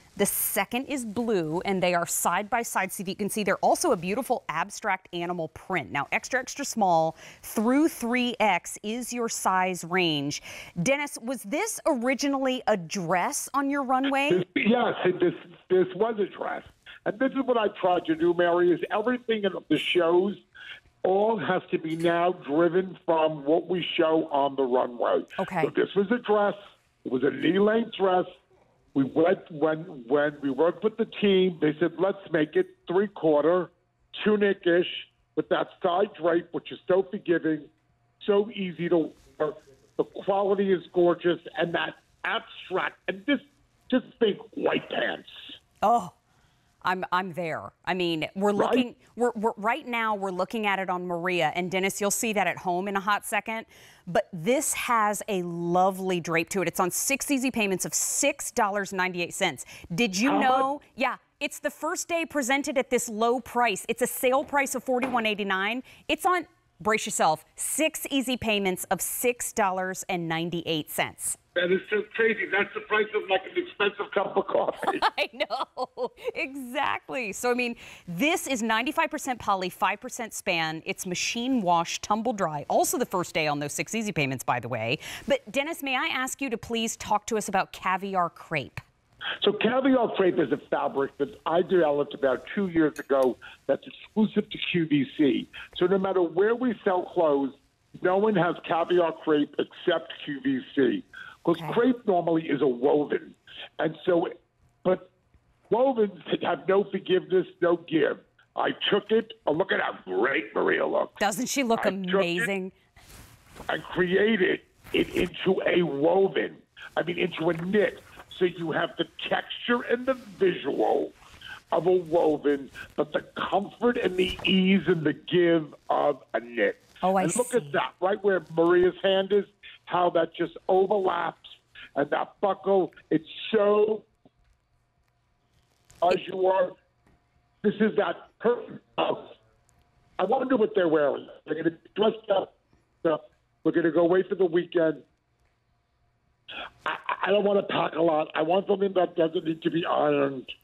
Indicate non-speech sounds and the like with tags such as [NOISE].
The second is blue, and they are side by side. So you can see they're also a beautiful abstract animal print. Now, extra, extra small through 3X is your size range. Dennis, was this originally a dress on your runway? [LAUGHS] Yes, this this was a dress. And this is what I tried to do, Mary, is everything in the shows all has to be now driven from what we show on the runway. Okay. So this was a dress. It was a knee-length dress. We went when when we worked with the team. They said, let's make it three-quarter, tunic-ish, with that side drape, which is so forgiving, so easy to wear. The quality is gorgeous, and that abstract and this just big white pants. Oh, I'm I'm there. I mean, we're Right? looking we're, we're right now we're looking at it on Maria and Dennis, you'll see that at home in a hot second, but this has a lovely drape to it. It's on 6 easy payments of $6.98. Did you How know? Yeah, it's the first day presented at this low price. It's a sale price of $41.89. It's on brace yourself, 6 easy payments of $6.98. That is so crazy. That's the price of like an expensive cup of coffee. [LAUGHS] I know, [LAUGHS] exactly. So, I mean, this is 95% poly, 5% span. It's machine wash, tumble dry. Also, the first day on those six easy payments, by the way. But, Dennis, may I ask you to please talk to us about caviar crepe? so caviar crepe is a fabric that I developed about two years ago that's exclusive to QVC. So no matter where we sell clothes, no one has caviar crepe except QVC. Because Okay. crepe normally is a woven. And so, but wovens have no forgiveness, no give. I took it. Oh, look at how great Maria looks. Doesn't she look I amazing? and created it into a woven. I mean, into a knit. So you have the texture and the visual of a woven, but the comfort and the ease and the give of a knit. Oh, I and look see. at that, right where Maria's hand is, how that just overlaps, and that buckle. It's so as you are. This is that perfect. I wonder what they're wearing. They're going to be dressed up. So we're going to go away for the weekend. I, I don't want to pack a lot. I want something that doesn't need to be ironed.